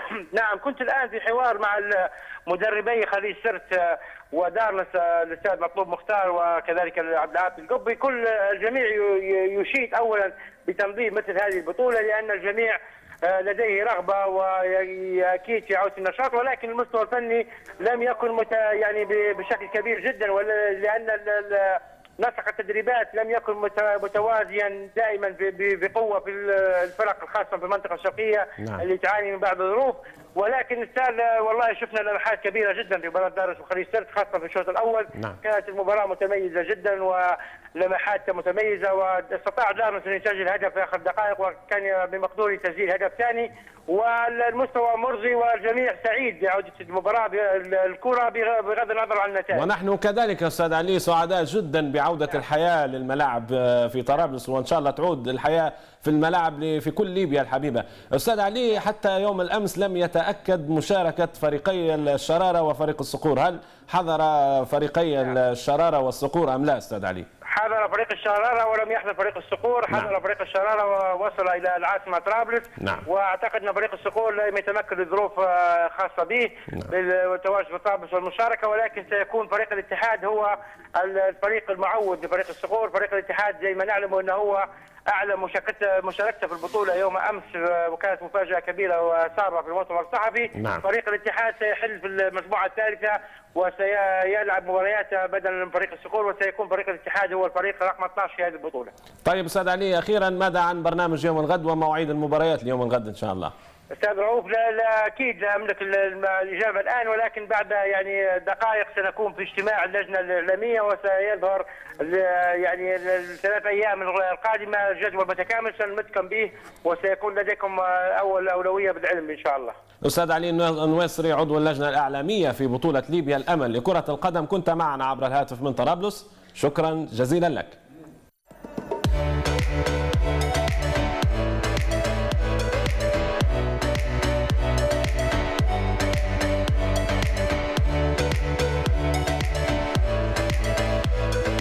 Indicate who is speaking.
Speaker 1: نعم كنت الآن في حوار مع مدربي خليج سرت آه، ودارنس آه، الأستاذ مطلوب مختار وكذلك عبد العاطي القبي. كل الجميع يشيد اولا بتنظيم مثل هذه البطولة لأن الجميع آه، لديه رغبة وأكيد في عودة النشاط ولكن المستوى الفني لم يكن مت يعني بشكل كبير جدا لأن نسق التدريبات لم يكن مت- متوازيا دائما بقوة في ال- الفرق الخاصة في المنطقة الشرقية
Speaker 2: نعم.
Speaker 1: اللي تعاني من بعض الظروف ولكن أستاذ والله شفنا لمحات كبيرة جدا في مباراة دارس وخليج سرت خاصة في الشوط الأول
Speaker 2: نعم.
Speaker 1: كانت المباراة متميزة جدا ولمحات متميزة واستطاع دارس ان يسجل هدف في آخر دقائق وكان بمقدورة تسجيل هدف ثاني والمستوى مرضي والجميع سعيد بعوده المباراة الكرة بغض النظر عن النتائج
Speaker 2: ونحن كذلك أستاذ علي سعداء جدا بعودة الحياة للملاعب في طرابلس وإن شاء الله تعود الحياة في الملاعب في كل ليبيا الحبيبة. أستاذ علي حتى يوم الأمس لم يتأكد مشاركة فريقي الشرارة وفريق الصقور. هل حضر فريقي الشرارة والصقور أم لا أستاذ علي؟
Speaker 1: حضر فريق الشرارة ولم يحضر فريق الصقور حضر نعم. فريق الشرارة ووصل إلى العاصمة طرابلس
Speaker 2: نعم.
Speaker 1: وأعتقد أن فريق الصقور لم يتمكن لظروف آه، خاصة به نعم. بالتواجد في طرابلس والمشاركة ولكن سيكون فريق الاتحاد هو الفريق المعود لفريق الصقور فريق الاتحاد زي ما نعلم أنه هو أعلن مشاركته في البطولة يوم أمس وكانت مفاجأة كبيرة وسارة في المؤتمر الصحفي
Speaker 2: نعم.
Speaker 1: فريق الاتحاد سيحل في المجموعة الثالثة وسيلعب مباريات بدلا من فريق الصقور وسيكون فريق الاتحاد هو الفريق رقم 12 في هذه البطولة.
Speaker 2: طيب أستاذ علي أخيرا ماذا عن برنامج يوم الغد ومواعيد المباريات اليوم الغد إن شاء الله؟
Speaker 1: أستاذ رؤوف لا, لا أكيد لا أملك الإجابة الآن ولكن بعد يعني دقائق سنكون في اجتماع اللجنة الاعلاميه وسيظهر يعني الثلاث أيام القادمة جدول متكامل سنمدكم به وسيكون لديكم أول أولوية بالعلم إن شاء الله.
Speaker 2: أستاذ علي النويصري عضو اللجنة الإعلامية في بطولة ليبيا الأمل لكرة القدم كنت معنا عبر الهاتف من طرابلس شكرا جزيلا لك.